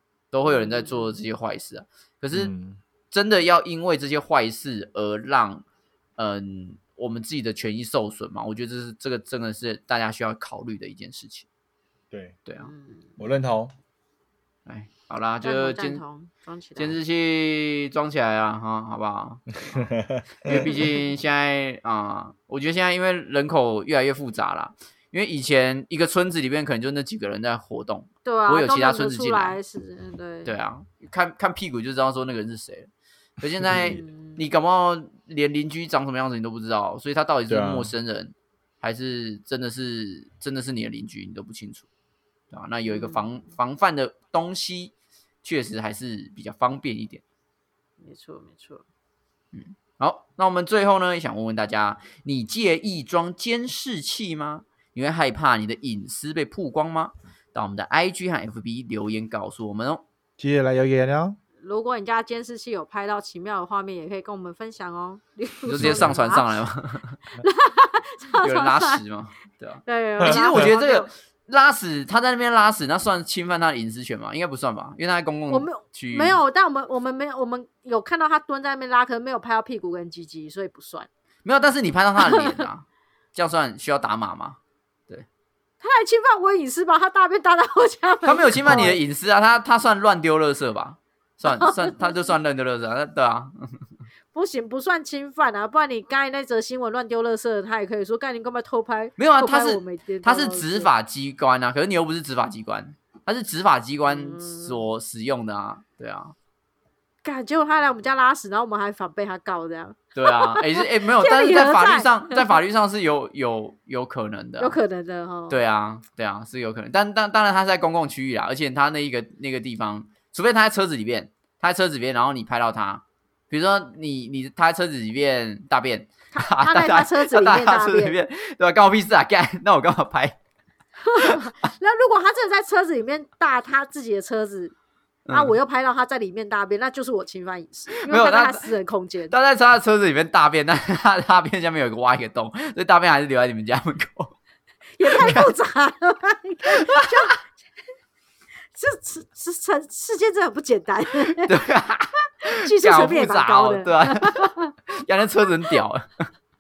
都会有人在做这些坏事啊。可是嗯真的要因为这些坏事而让嗯我们自己的权益受损吗？我觉得这是这个真的是大家需要考虑的一件事情。对对啊，嗯，我认同。哎，好啦，赞就同赞监同，装起来监视器装起来啊，哈，好不好？因为毕竟现在啊、我觉得现在因为人口越来越复杂啦，因为以前一个村子里面可能就那几个人在活动，对啊，不会有都其他认村不子出进来来是，嗯对对，啊，看看屁股就知道说那个人是谁了。可现在嗯哎你搞不好连邻居长什么样子你都不知道，所以他到底是对啊陌生人、还是真的是真的是你的邻居，你都不清楚，对啊，那有一个防、嗯防范的东西，确实还是比较方便一点。没错没错，好，那我们最后呢，也想问问大家，你介意装监视器吗？你会害怕你的隐私被曝光吗？到我们的 IG 和 FB 留言告诉我们哦。接下来留言 哦，如果你家监视器有拍到奇妙的画面，也可以跟我们分享哦。 你你就就直接上传啊上来 吗？有人拉屎吗？对啊，对，有欸人其实拉我屎觉得吗这个对啊拉屎，他在那边拉屎，那算侵犯他的隐私权吗？应该不算吧，因为他在公我共没有区域。没，有，但我们我们没有，我们有看到他蹲在那边拉，可是没有拍到屁股跟鸡鸡，所以不算。没有，但是你拍到他的脸啊， 这样算需要打码吗？他来侵犯我隐私吧？他大便搭在我家门口，他没有侵犯你的隐私啊，他他算乱丢垃圾吧？算算，他就算乱丢垃圾、啊，那对啊，不行，不算侵犯啊！不然你刚才那则新闻乱丢垃圾，他也可以说干你干嘛偷拍？没有啊，偷他拍是我没丢他到是垃圾执，法机关啊，可是你又不是执法机关，他是执法机关嗯所使用的啊，对啊，干结果他来我们家拉屎，然后我们还反被他告，这样对啊，哎、是哎、没 有，天但是理在何法律在上，在法律上是有有有可能的啊、有可能的哦。对啊，对啊，是有可能，但但当然他是在公共区域啦，而且他那一个那个地方，除非他在车子里面，他在车子里面，然后你拍到他，比如说你你他在车子里面大便，他他 在他车子里面他大车子里便面，对吧、干我屁事啊，干，那我干嘛拍？那如果他真的在车子里面大他自己的车子，那、嗯我又拍到他在里面大便，那就是我侵犯隐私，因没为有他在那他私人空间。他在他的车子里面大便，但是他的大便下面有一个挖一个洞，所以大便还是留在你们家门口。 也太复杂了吧！你看就这这这世界真的很不简单，对啊，技术干好层面复也蛮杂高哦，的。对啊，养那车子很屌啊。